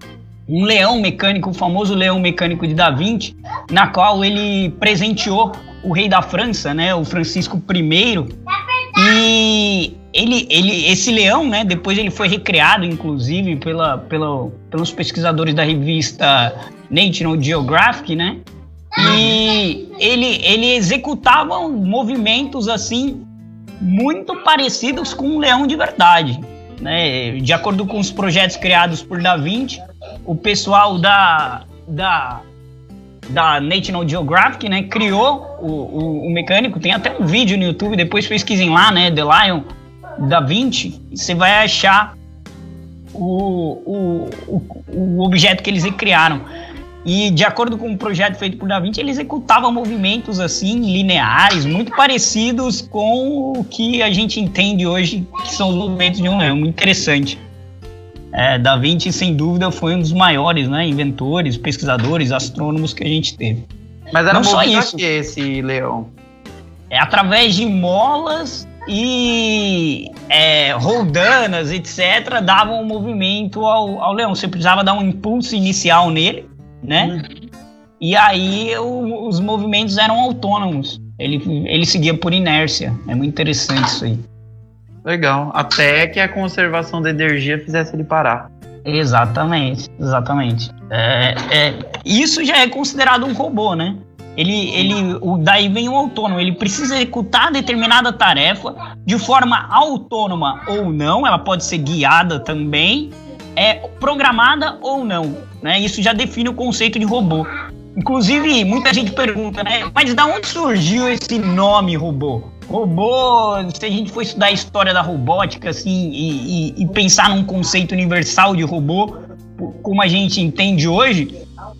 um leão mecânico, o famoso leão mecânico de Da Vinci, na qual ele presenteou o rei da França, né, o Francisco I. E ele, ele, esse leão, né, depois ele foi recriado, inclusive, pela, pela, pelos pesquisadores da revista National Geographic, né? E ele, ele executava movimentos assim muito parecidos com um leão de verdade. Né? De acordo com os projetos criados por Da Vinci, o pessoal da, da, da National Geographic né, criou o, o, o, mecânico. Tem até um vídeo no YouTube, depois pesquisem lá, né? The Lion Da Vinci, você vai achar o, o, o, objeto que eles criaram. E de acordo com um projeto feito por Da Vinci, ele executava movimentos assim lineares, muito parecidos com o que a gente entende hoje que são os movimentos de um leão. Muito interessante. É, da Vinci, sem dúvida, foi um dos maiores né, inventores, pesquisadores, astrônomos que a gente teve. Mas era Não só isso. que esse leão? É através de molas e é, roldanas, etc., davam um movimento ao, ao leão. Você precisava dar um impulso inicial nele, né? Uhum. E aí o, os movimentos eram autônomos. Ele, ele seguia por inércia. É muito interessante isso aí. Legal. Até que a conservação da energia fizesse ele parar. Exatamente, exatamente. É, é, isso já é considerado um robô, né? Ele, ele, o, daí vem o autônomo. Ele precisa executar determinada tarefa de forma autônoma ou não. Ela pode ser guiada também, é programada ou não. Né? Isso já define o conceito de robô. Inclusive, muita gente pergunta, né? Mas da onde surgiu esse nome robô? Robô, se a gente for estudar a história da robótica, assim, e, e, e pensar num conceito universal de robô, como a gente entende hoje,